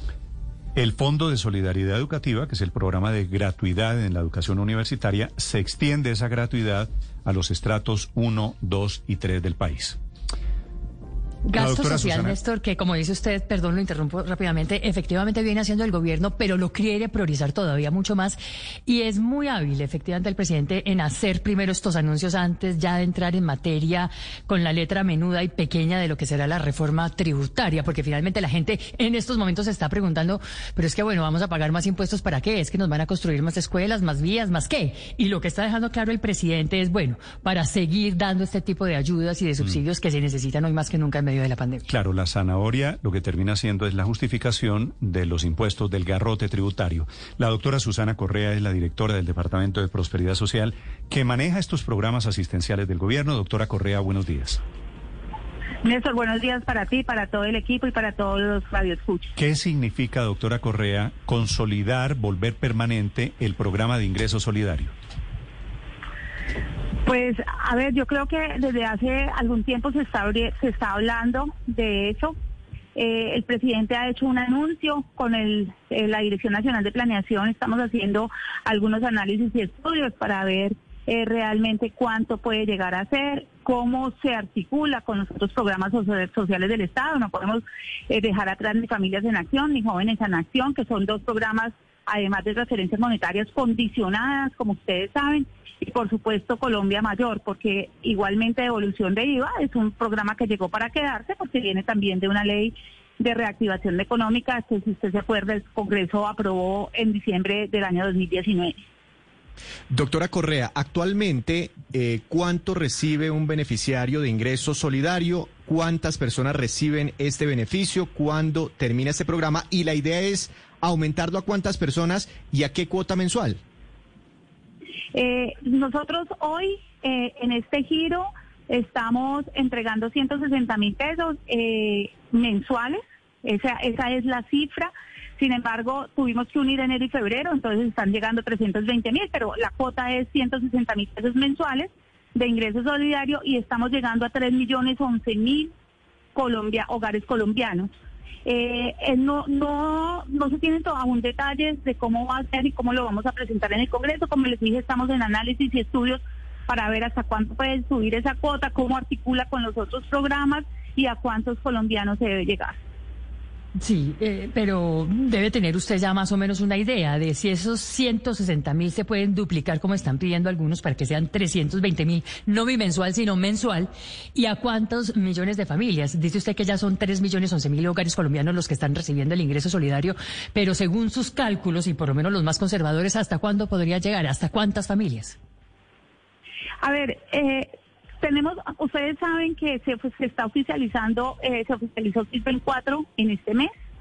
El Fondo de Solidaridad Educativa, que es el programa de gratuidad en la educación universitaria, se extiende esa gratuidad a los estratos 1, 2 y 3 del país. Gasto social, Néstor, que como dice usted, perdón, lo interrumpo rápidamente, efectivamente viene haciendo el gobierno, pero lo quiere priorizar todavía mucho más y es muy hábil, efectivamente, el presidente en hacer primero estos anuncios antes ya de entrar en materia con la letra menuda y pequeña de lo que será la reforma tributaria, porque finalmente la gente en estos momentos se está preguntando, pero es que bueno, vamos a pagar más impuestos para qué? Es que nos van a construir más escuelas, más vías, más qué? Y lo que está dejando claro el presidente es, bueno, para seguir dando este tipo de ayudas y de subsidios que se necesitan hoy más que nunca en medio de la pandemia. Claro, la zanahoria lo que termina siendo es la justificación de los impuestos del garrote tributario. La doctora Susana Correa es la directora del Departamento de Prosperidad Social que maneja estos programas asistenciales del gobierno. Doctora Correa, buenos días. Néstor, buenos días para ti, para todo el equipo y para todos los radioescuchos. ¿Qué significa, doctora Correa, consolidar, volver permanente el programa de ingreso solidario? Pues, a ver, yo creo que desde hace algún tiempo se está, se está hablando de eso. Eh, el presidente ha hecho un anuncio con el, eh, la Dirección Nacional de Planeación. Estamos haciendo algunos análisis y estudios para ver eh, realmente cuánto puede llegar a ser, cómo se articula con los otros programas sociales del Estado. No podemos dejar atrás ni Familias en Acción ni Jóvenes en Acción, que son dos programas, además de transferencias monetarias condicionadas, como ustedes saben, y por supuesto Colombia Mayor, porque igualmente devolución de IVA es un programa que llegó para quedarse, porque viene también de una ley de reactivación económica que si usted se acuerda el Congreso aprobó en diciembre del año 2019. Doctora Correa, actualmente, eh, ¿cuánto recibe un beneficiario de ingreso solidario? ¿Cuántas personas reciben este beneficio? ¿Cuándo termina este programa? Y la idea es aumentarlo a cuántas personas y a qué cuota mensual. Eh, nosotros hoy eh, en este giro estamos entregando 160 mil pesos eh, mensuales, esa, es la cifra. Sin embargo, tuvimos que unir enero y febrero, entonces están llegando 320 mil, pero la cuota es 160 mil pesos mensuales de ingreso solidario y estamos llegando a 3 millones 11 mil Colombia, hogares colombianos. Eh, no, no, no se tienen aún detalles de cómo va a ser y cómo lo vamos a presentar en el Congreso. Como les dije, estamos en análisis y estudios para ver hasta cuánto puede subir esa cuota, cómo articula con los otros programas y a cuántos colombianos se debe llegar. Sí, eh, pero debe tener usted ya más o menos una idea de si esos 160 mil se pueden duplicar como están pidiendo algunos para que sean 320 mil, no bimensual, sino mensual, y a cuántos millones de familias. Dice usted que ya son 3 millones 11 mil hogares colombianos los que están recibiendo el ingreso solidario, pero según sus cálculos, y por lo menos los más conservadores, ¿hasta cuándo podría llegar? ¿Hasta cuántas familias? A ver, eh, tenemos, ustedes saben que se, pues, está oficializando, eh, se oficializó CISBEN 4 en este mes